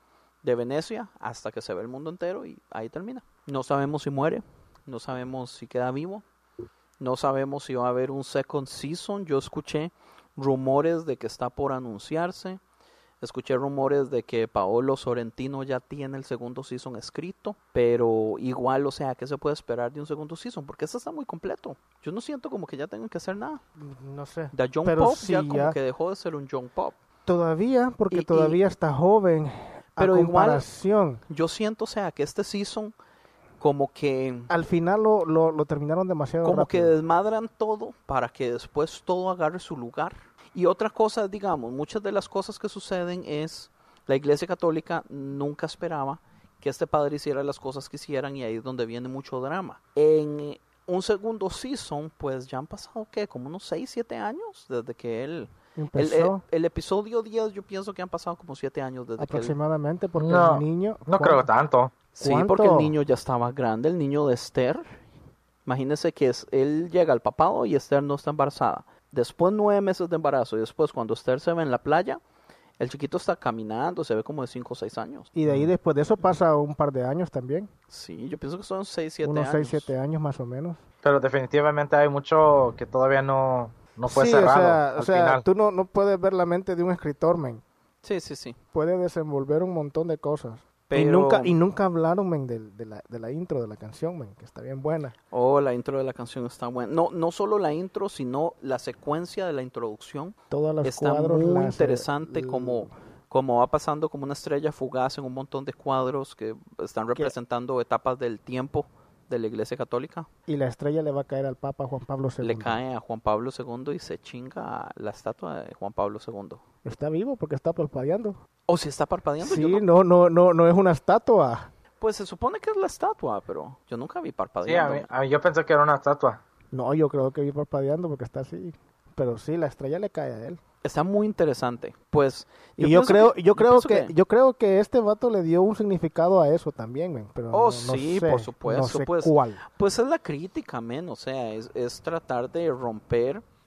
de Venecia hasta que se ve el mundo entero y ahí termina. No sabemos si muere, no sabemos si queda vivo, no sabemos si va a haber un second season. Yo escuché rumores de que está por anunciarse. Escuché rumores de que Paolo Sorrentino ya tiene el segundo season escrito, pero igual, o sea, ¿qué se puede esperar de un segundo season? Porque este está muy completo. Yo no siento como que ya tengan que hacer nada. No sé. The John Pero Pop ya como que dejó de ser un John Pop. Todavía, porque Y- y- todavía está joven. Pero a igual, yo siento, o sea, que este season como que Al final lo, lo, lo terminaron demasiado como que desmadran todo para que después todo agarre su lugar. Y otra cosa, digamos, muchas de las cosas que suceden es la Iglesia Católica nunca esperaba que este padre hiciera las cosas que hicieran y ahí es donde viene mucho drama. En un segundo season, pues ya han pasado, ¿qué? Como unos 6, 7 años desde que él... El, el- Empezó. el episodio 10 yo pienso que han pasado como 7 años desde que él... Aproximadamente, porque No, el niño... no creo tanto. Sí, ¿Cuánto? porque el niño ya estaba grande, el niño de Esther. Imagínese que es, él llega al papado y Esther no está embarazada. Después nueve meses de embarazo y después cuando Esther se ve en la playa, el chiquito está caminando, se ve como de 5 o 6 años. Y de ahí después de eso pasa un par de años también. Sí, yo pienso que son 6, 7 Unos años. 6, 7 años más o menos. Pero definitivamente hay mucho que todavía no, no fue sí, cerrado o sea, al o sea final. tú no, no puedes ver la mente de un escritor, men. Sí, sí, sí. Puede desenvolver un montón de cosas. Y, Pero- nunca, y nunca hablaron, men, del- de, la, de la intro de la canción, men, que está bien buena. Oh, la intro de la canción está buena. No, no solo la intro, sino la secuencia de la introducción. Todos los está cuadros, muy las, eh, interesante como, como va pasando como una estrella fugaz en un montón de cuadros que están representando etapas del tiempo de la Iglesia Católica. Y la estrella le va a caer al Papa Juan Pablo II. Le cae a Juan Pablo II y se chinga la estatua de Juan Pablo II. Está vivo porque está parpadeando. ¿O si está parpadeando? Yo Sí, no- no, no, no, no es una estatua. Pues se supone que es la estatua, pero yo nunca vi Sí, a parpadeando. mí- a mí- yo pensé que era una estatua. No, yo creo que vi parpadeando porque está así. Pero sí, la estrella le cae a él. Está muy interesante. Pues Y yo, creo, que- yo creo que, yo creo que este vato le dio un significado a eso también, men, pero Oh, no- no sí, sé, por supuesto. No sé pues, cuál. pues es la crítica, men. O sea, es, es tratar de romper